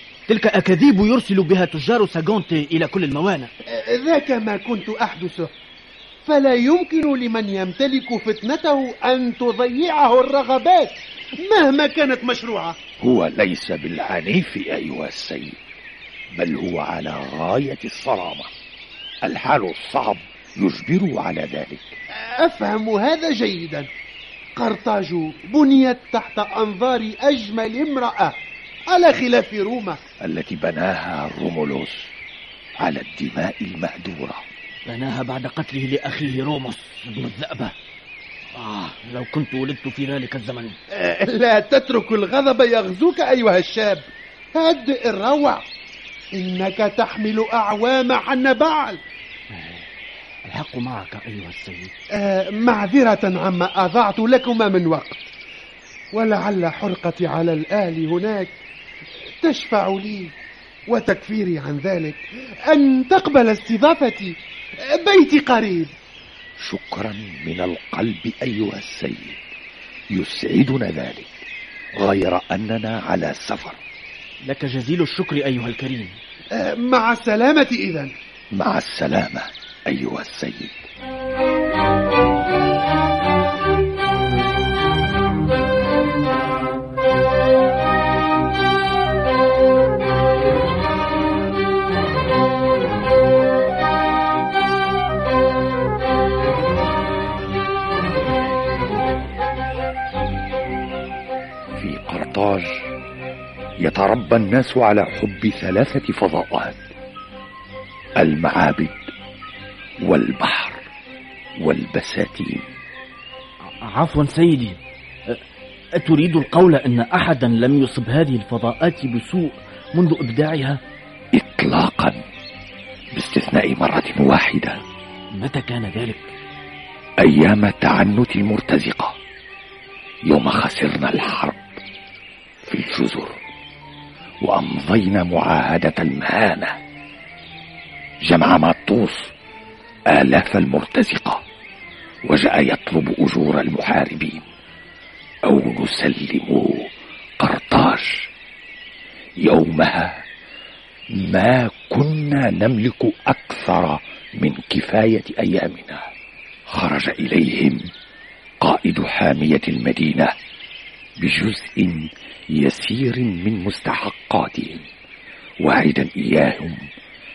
تلك أكاذيب يرسل بها تجار ساغونتي إلى كل الموانئ ذاك ما كنت أحدثه. فلا يمكن لمن يمتلك فتنته أن تضيعه الرغبات مهما كانت مشروعة. هو ليس بالعنيف أيها السيد بل هو على غاية الصرامة الحال الصعب يجبره على ذلك. أفهم هذا جيدا. قرطاج بنيت تحت أنظار أجمل امرأة على خلاف روما. التي بناها رومولوس على الدماء المهدورة. بناها بعد قتله لأخيه روموس. ابن الذئبة آه لو كنت ولدت في ذلك الزمن. لا تترك الغضب يغزوك أيها الشاب. هدئ الروع. إنك تحمل أعوام حنبعل الحق معك أيها السيد. آه، معذرة عما أضعت لكما من وقت. ولعل حرقتي على الآل هناك تشفع لي. وتكفيري عن ذلك أن تقبل استضافتي بيتي قريب. شكرا من القلب أيها السيد. يسعدنا ذلك غير أننا على سفر. لك جزيل الشكر أيها الكريم. مع السلامة إذا مع السلامة أيها السيد. قرطاج يتربى الناس على حب ثلاثة فضاءات المعابد والبحر والبساتين. عفوا سيدي. أتريد القول أن أحدا لم يصب هذه الفضاءات بسوء منذ إبداعها؟ إطلاقا باستثناء مرة واحدة. متى كان ذلك؟ أيام تعنت المرتزقة يوم خسرنا الحرب. الجزر وأمضينا معاهدة المهانة. جمع ماطوس آلاف المرتزقة وجاء يطلب أجور المحاربين. أو نسلم قرطاج. يومها ما كنا نملك أكثر من كفاية أيامنا. خرج إليهم قائد حامية المدينة بجزء يسير من مستحقاتهم. واعدا إياهم